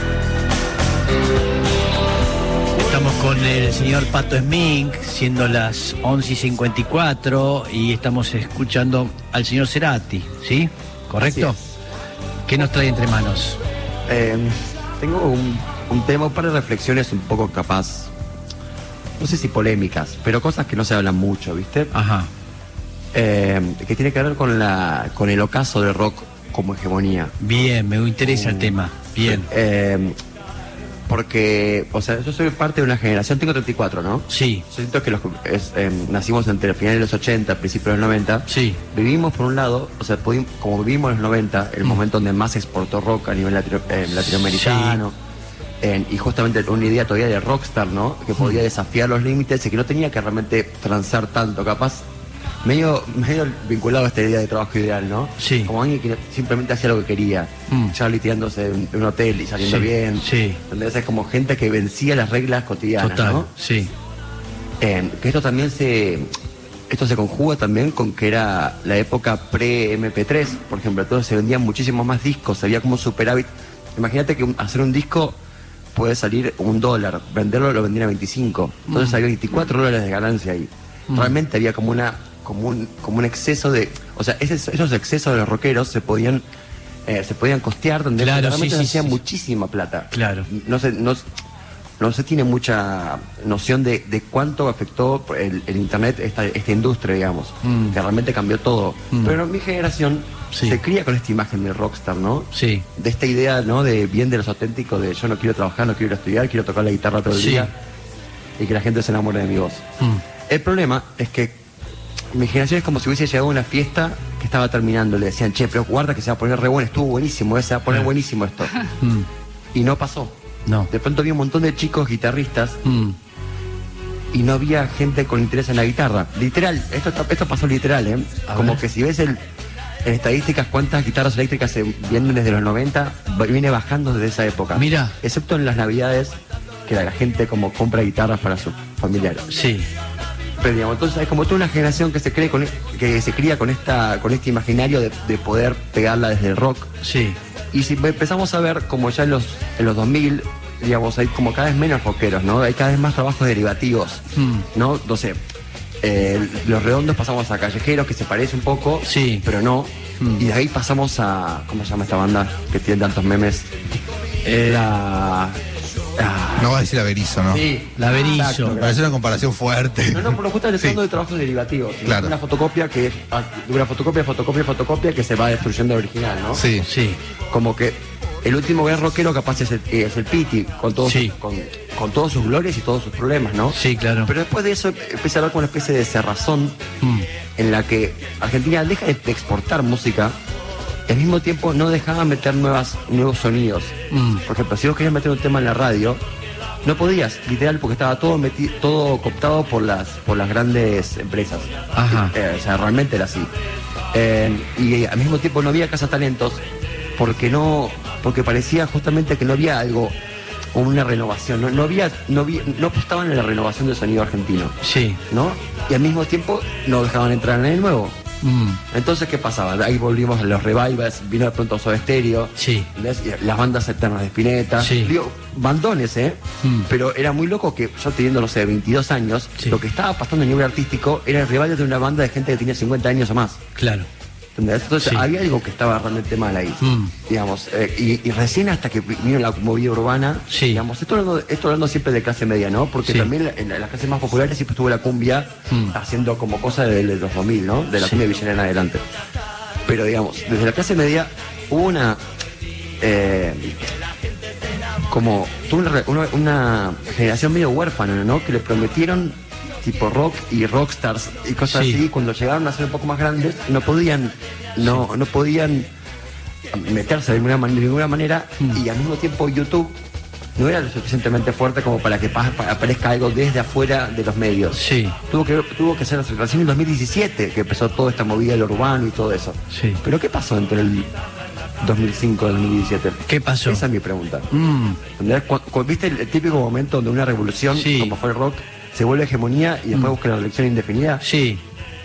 dulce. Estamos con el señor Pato Smink, siendo las 11 y 54, y estamos escuchando al señor Cerati, ¿sí? ¿Correcto? ¿Qué nos trae entre manos? Eh, tengo un, un tema, un par de reflexiones un poco capaz, no sé si polémicas, pero cosas que no se hablan mucho, ¿viste? Ajá. Eh, que tiene que ver con, la, con el ocaso del rock como hegemonía. Bien, me interesa Mm. el tema. Bien. Eh, porque, o sea, yo soy parte de una generación, tengo 34, ¿no? Sí, Yo siento que los, es, eh, nacimos entre finales de los 80, principios de los 90. sí, Vivimos por un lado, o sea, pudi- como vivimos en los 90, Mm. el momento donde más se exportó rock a nivel latino- eh, latinoamericano, en- y justamente una idea todavía de rockstar, ¿no? Mm. Que podía desafiar los límites y que no tenía que realmente transar tanto, capaz. Medio, medio vinculado a esta idea de trabajo ideal, ¿no? Sí. Como alguien que simplemente hacía lo que quería. Mm. Charlie tirándose de un- de un hotel y saliendo Sí, bien. sí. Entonces es como gente que vencía las reglas cotidianas, total, ¿no? sí. Eh, que esto también se. Esto se conjuga también con que era la época pre-MP3, por ejemplo. Entonces se vendían muchísimos más discos, había como superávit. Imagínate que un- hacer un disco puede salir un dólar, venderlo lo vendían a 25. Entonces había 24 Mm. dólares de ganancia ahí. Realmente había como una como un, como un exceso de. O sea, ese- esos excesos de los rockeros se podían. eh, se podían costear donde Claro, realmente sí, se sí, hacía sí, sí. muchísima plata. Claro. No sé, no, no se tiene mucha noción de, de cuánto afectó el, el Internet esta, esta industria, digamos, Mm. que realmente cambió todo. Mm. Pero mi generación Sí. se cría con esta imagen de rockstar, ¿no? Sí. De esta idea, ¿no? De bien de los auténticos, de yo no quiero trabajar, no quiero ir a estudiar, quiero tocar la guitarra todo el Sí. día y que la gente se enamore de mi voz. Mm. El problema es que mi generación es como si hubiese llegado a una fiesta que estaba terminando. Le decían, che, pero guarda que se va a poner re bueno, estuvo buenísimo, eh, se va a Ah. poner buenísimo esto. Mm. Y no pasó. No. De pronto había un montón de chicos guitarristas Mm. y no había gente con interés en la guitarra. Literal, esto, está- esto pasó literal, ¿eh? A Como ver. que si ves el, en estadísticas cuántas guitarras eléctricas se venden desde los 90, va- viene bajando desde esa época. Mira. Excepto en las navidades, que la gente como compra guitarras para sus familiares. Sí, Pero digamos, entonces es como toda una generación que se cree con, e, que se cría con esta, con este imaginario de, de poder pegarla desde el rock. sí. Y si empezamos a ver como ya en los, en los 2000, digamos, hay como cada vez menos rockeros, ¿no? Hay cada vez más trabajos derivativos, Mm. Hmm. ¿no? Entonces, eh, los redondos pasamos a callejeros, que se parece un poco, Sí. pero no. Hmm. Y de ahí pasamos a, ¿cómo se llama esta banda que tiene tantos memes? Eh, La... ah, No va a decir averizo, ¿no? sí, La Berizo. Exacto, Me gracias. parece una comparación fuerte. No, no, pero justo Sí. estoy hablando de trabajos derivativos. ¿no? Claro. Una fotocopia que... ah, Una fotocopia, fotocopia, fotocopia que se va destruyendo el original, ¿no? Sí. Sí, como que el último gran rockero capaz es el, eh, es el Piti, con todos, Sí. con, con todos sus glorias y todos sus problemas, ¿no? Sí, claro. Pero después de eso empieza a hablar con una especie de cerrazón Mm. en la que Argentina deja de de exportar música y al mismo tiempo no dejaba meter nuevas, nuevos sonidos. Mm. Por ejemplo, si vos querías meter un tema en la radio, no podías, literal, porque estaba todo meti- todo cooptado por las, por las grandes empresas. Ajá. Eh, o sea, realmente era así. Eh, y eh, al mismo tiempo no había cazatalentos porque no, porque parecía justamente que no había algo, una renovación, no, no había, no vi- no apostaban en la renovación del sonido argentino, sí. ¿no? Y al mismo tiempo no dejaban entrar en el nuevo. Mm. Entonces, ¿qué pasaba? Ahí volvimos a los revivals, vino de pronto Soda Stereo, Sí. ¿ves? Y las bandas eternas de Spinetta, Sí. digo, bandones, ¿eh? Mm. Pero era muy loco que yo teniendo, no sé, 22 años, Sí. lo que estaba pasando a nivel artístico era el revival de una banda de gente que tenía 50 años o más. Claro. ¿Entendés? Entonces Sí. había algo que estaba realmente mal ahí, Mm. digamos. eh, y, y recién hasta que vino la movida urbana, Sí. digamos, esto hablando, esto hablando siempre de clase media, ¿no? Porque Sí. también la- en la- las clases más populares siempre estuvo la cumbia Mm. haciendo como cosa de, de los 2000, ¿no? De la Sí. cumbia villana en adelante. Pero digamos, desde la clase media hubo una... eh, como tuvo una, re- una- una generación medio huérfana, ¿no? Que le prometieron tipo rock y rockstars y cosas Sí. así. Cuando llegaron a ser un poco más grandes, no podían, no, no podían meterse de ninguna, man- de ninguna manera. Y al mismo tiempo YouTube no era lo suficientemente fuerte como para que pa- pa- aparezca algo desde afuera de los medios. Sí. Tuvo que, tuvo que ser recién en 2017 que empezó toda esta movida del urbano y todo eso. Sí. Pero ¿qué pasó entre el 2005 y el 2017? ¿Qué pasó? Esa es mi pregunta. Mm, ¿Entendés? Cu- cu- ¿Viste el, el típico momento donde una revolución, Sí. Mm. como fue el rock, se vuelve hegemonía y después busca la elección indefinida sí,